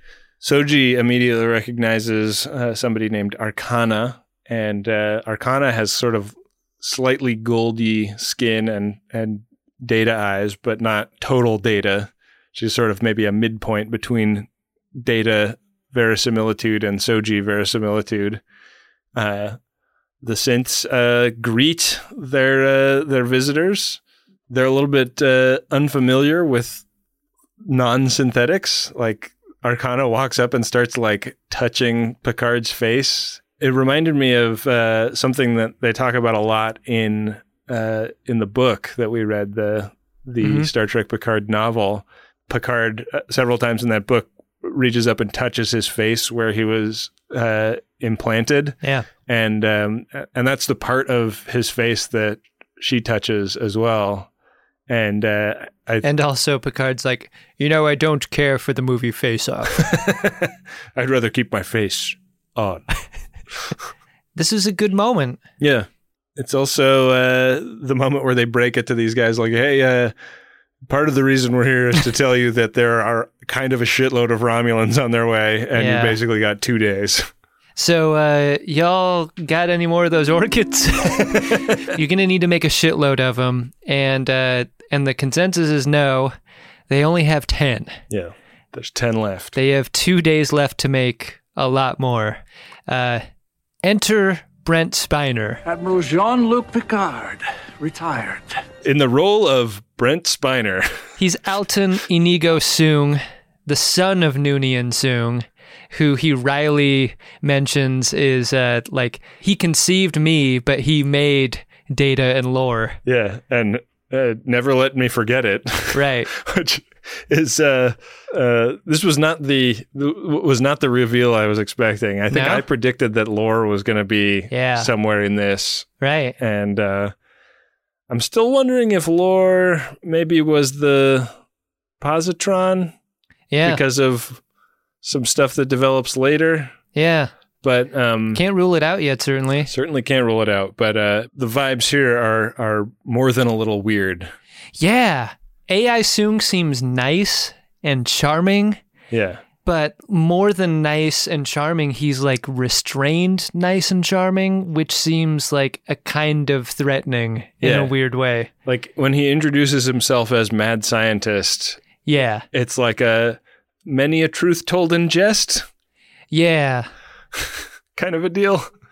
Soji immediately recognizes uh, somebody named Arcana, and uh, Arcana has sort of slightly goldy skin and and data eyes, but not total data. She's sort of maybe a midpoint between data verisimilitude and Soji verisimilitude. Uh, the synths uh, greet their uh, their visitors. They're a little bit uh, unfamiliar with non-synthetics. Like Arcana walks up and starts like touching Picard's face. It reminded me of uh, something that they talk about a lot in uh, in the book that we read the the Star Trek Picard novel. Picard uh, several times in that book reaches up and touches his face where he was uh, implanted, Yeah. and um, and that's the part of his face that she touches as well. And uh, I And also Picard's like, you know, I don't care for the movie Face Off. I'd rather keep my face on. this is a good moment. Yeah. It's also uh, the moment where they break it to these guys like, hey, uh, part of the reason we're here is to tell you that there are kind of a shitload of Romulans on their way, and Yeah. you basically got two days. So uh, y'all got any more of those orchids? You're gonna need to make a shitload of them, and uh, and the consensus is no. They only have ten. Yeah. There's 10 left. They have two days left to make a lot more. Uh, enter Brent Spiner. Admiral Jean Luc Picard, retired. In the role of Brent Spiner. He's Alton Inigo Sung, the son of Noonien Sung, who he wryly mentions is uh, like he conceived me, but he made data and lore. Yeah, and uh, never let me forget it. Right. which is uh, uh, this was not the th- was not the reveal I was expecting. I think No? I predicted that Lore was going to be Yeah. somewhere in this, Right. and uh, I'm still wondering if Lore maybe was the positron Yeah. because of some stuff that develops later, yeah. but um, Can't rule it out yet, certainly. certainly can't rule it out. But uh, the vibes here are are more than a little weird. Yeah. AI Sung seems nice and charming, Yeah. but more than nice and charming, he's like restrained nice and charming, which seems like a kind of threatening in Yeah. a weird way. Like when he introduces himself as mad scientist, Yeah. it's like a many a truth told in jest Yeah. kind of a deal.